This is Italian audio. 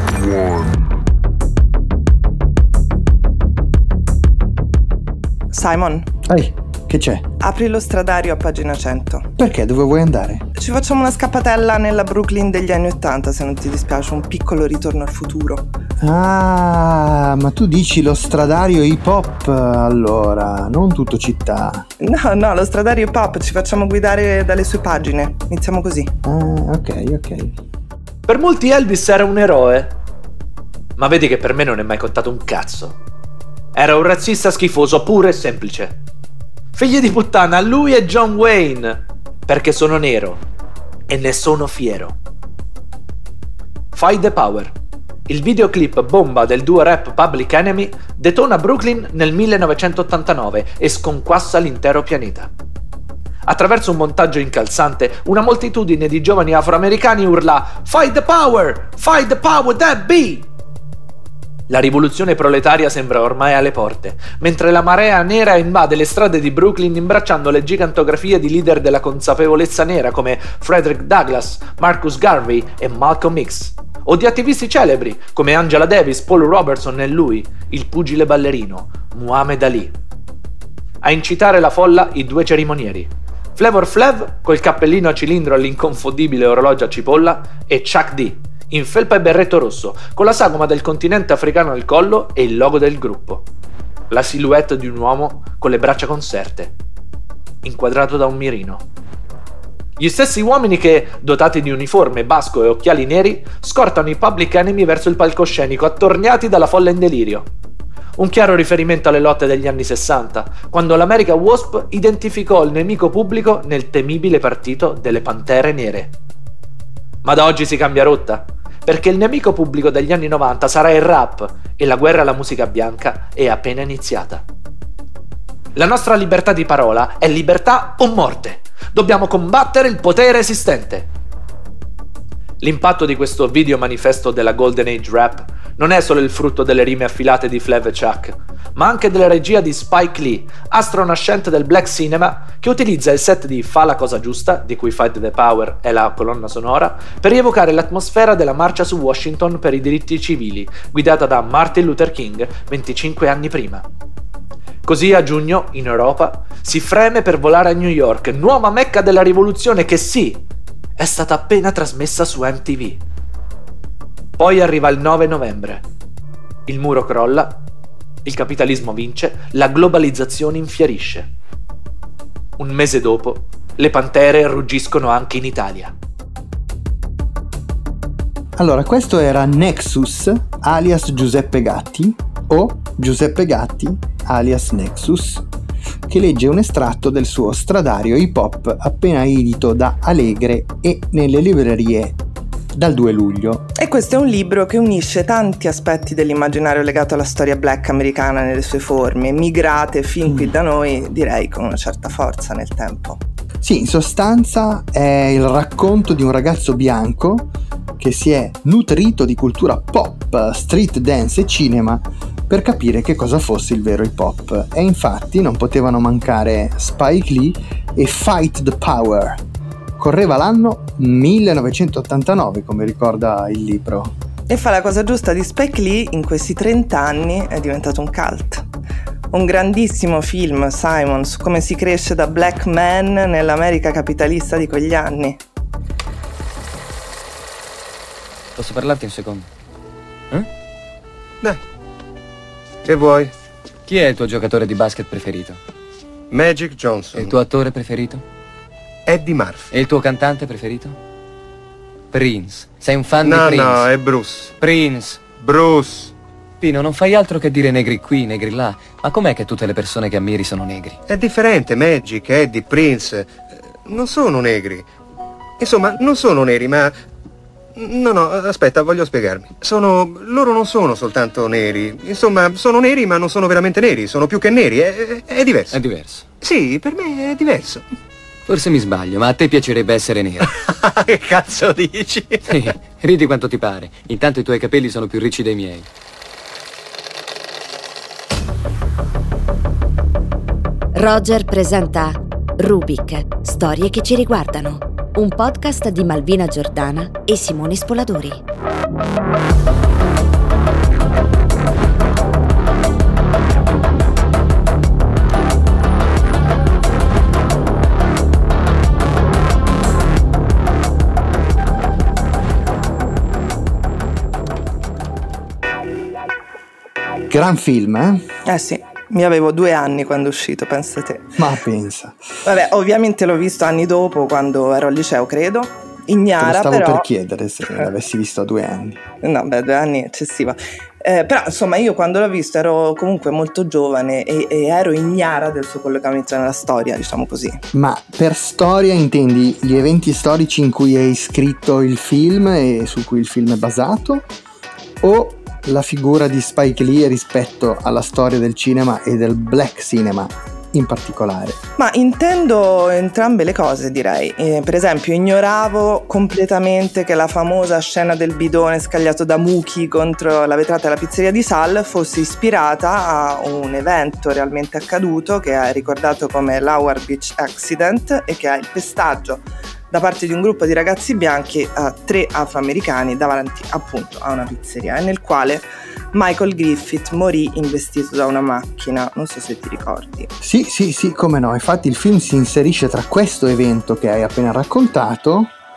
Simon, Ehi, che c'è? apri lo stradario a pagina 100. Perché? Dove vuoi andare? Ci facciamo una scappatella nella Brooklyn degli anni 80, se non ti dispiace, un piccolo ritorno al futuro. Ah, ma tu dici lo stradario hip hop allora, non tutto città. No, no, lo stradario pop, ci facciamo guidare dalle sue pagine. Iniziamo così. Ah, ok, ok. Per molti Elvis era un eroe. Ma vedi che per me non è mai contato un cazzo. Era un razzista schifoso, puro e semplice. Figli di puttana, lui e John Wayne. Perché sono nero. E ne sono fiero. Fight the Power. Il videoclip bomba del duo rap Public Enemy detona Brooklyn nel 1989 e sconquassa l'intero pianeta. Attraverso un montaggio incalzante, una moltitudine di giovani afroamericani urla Fight the power! Fight the power that be! La rivoluzione proletaria sembra ormai alle porte, mentre la marea nera invade le strade di Brooklyn imbracciando le gigantografie di leader della consapevolezza nera come Frederick Douglass, Marcus Garvey e Malcolm X, o di attivisti celebri come Angela Davis, Paul Robertson e lui, il pugile ballerino, Muhammad Ali. A incitare la folla i due cerimonieri, Flavor Flav col cappellino a cilindro all'inconfondibile orologio a cipolla e Chuck D in felpa e berretto rosso con la sagoma del continente africano al collo e il logo del gruppo. La silhouette di un uomo con le braccia conserte, inquadrato da un mirino. Gli stessi uomini che, dotati di uniforme, basco e occhiali neri, scortano i public enemy verso il palcoscenico attorniati dalla folla in delirio. Un chiaro riferimento alle lotte degli anni 60, quando l'America Wasp identificò il nemico pubblico nel temibile partito delle Pantere Nere. Ma da oggi si cambia rotta, perché il nemico pubblico degli anni 90 sarà il rap e la guerra alla musica bianca è appena iniziata. La nostra libertà di parola è libertà o morte. Dobbiamo combattere il potere esistente. L'impatto di questo video manifesto della Golden Age Rap non è solo il frutto delle rime affilate di Flav e Chuck, ma anche della regia di Spike Lee, astro nascente del black cinema, che utilizza il set di Fa la cosa giusta, di cui Fight the Power è la colonna sonora, per rievocare l'atmosfera della marcia su Washington per i diritti civili, guidata da Martin Luther King 25 anni prima. Così a giugno, in Europa, si freme per volare a New York, nuova mecca della rivoluzione che sì, è stata appena trasmessa su MTV. Poi arriva il 9 novembre. Il muro crolla, il capitalismo vince, la globalizzazione infierisce. Un mese dopo, le pantere ruggiscono anche in Italia. Allora, questo era Nexus alias Giuseppe Gatti o Giuseppe Gatti alias Nexus che legge un estratto del suo stradario hip hop appena edito da Alegre e nelle librerie dal 2 luglio. E questo è un libro che unisce tanti aspetti dell'immaginario legato alla storia black americana nelle sue forme, migrate fin qui da noi, direi con una certa forza nel tempo. Sì, in sostanza è il racconto di un ragazzo bianco che si è nutrito di cultura pop, street dance e cinema per capire che cosa fosse il vero hip hop. E infatti non potevano mancare Spike Lee e Fight the Power. Correva l'anno 1989, come ricorda il libro. E fa la cosa giusta di Spike Lee in questi 30 anni è diventato un cult. Un grandissimo film, Simon, su come si cresce da black man nell'America capitalista di quegli anni. Posso parlarti un secondo? Eh? Dai. Che vuoi? Chi è il tuo giocatore di basket preferito? Magic E Johnson. il tuo attore preferito? Eddie Murphy. E il tuo cantante preferito? Prince. Sei un fan No, di Prince? no, è Bruce. Prince. Bruce. Pino, non fai altro che dire negri qui, negri là. Ma com'è che tutte le persone che ammiri sono negri? È differente, Magic, Eddie, Prince. eh, Non sono negri. Insomma, non sono neri, ma... No, no, aspetta, voglio spiegarmi. Sono... Loro non sono soltanto neri. Insomma, sono neri, ma non sono veramente neri. Sono più che neri. È- è diverso. È diverso. Sì, per me è diverso. Forse mi sbaglio, ma a te piacerebbe essere nero. che cazzo dici? Sì, ridi quanto ti pare. Intanto i tuoi capelli sono più ricci dei miei. Roger presenta Rubik, storie che ci riguardano. un podcast di Malvina Giordana e Simone Spoladori. Gran film, eh? Eh sì, mi avevo due anni quando è uscito, pensa te. Ma pensa. Vabbè, ovviamente l'ho visto anni dopo, quando ero al liceo, credo. Ignara, Te stavo però... per chiedere se l'avessi visto a due anni. No, beh, due anni è eccessiva. Eh, però, insomma, io quando l'ho visto ero comunque molto giovane e, e ero ignara del suo collegamento nella storia, diciamo così. Ma per storia intendi gli eventi storici in cui è iscritto il film e su cui il film è basato? O la figura di Spike Lee rispetto alla storia del cinema e del black cinema in particolare? Ma intendo entrambe le cose, direi. Eh, per esempio, ignoravo completamente che la famosa scena del bidone scagliato da Muki contro la vetrata della pizzeria di Sal fosse ispirata a un evento realmente accaduto che è ricordato come l'Howard Beach Accident e che è il pestaggio da parte di un gruppo di ragazzi bianchi a tre afroamericani davanti appunto a una pizzeria e nel quale Michael Griffith morì investito da una macchina, non so se ti ricordi. Sì, sì, sì, come no. Infatti il film si inserisce tra questo evento che hai appena raccontato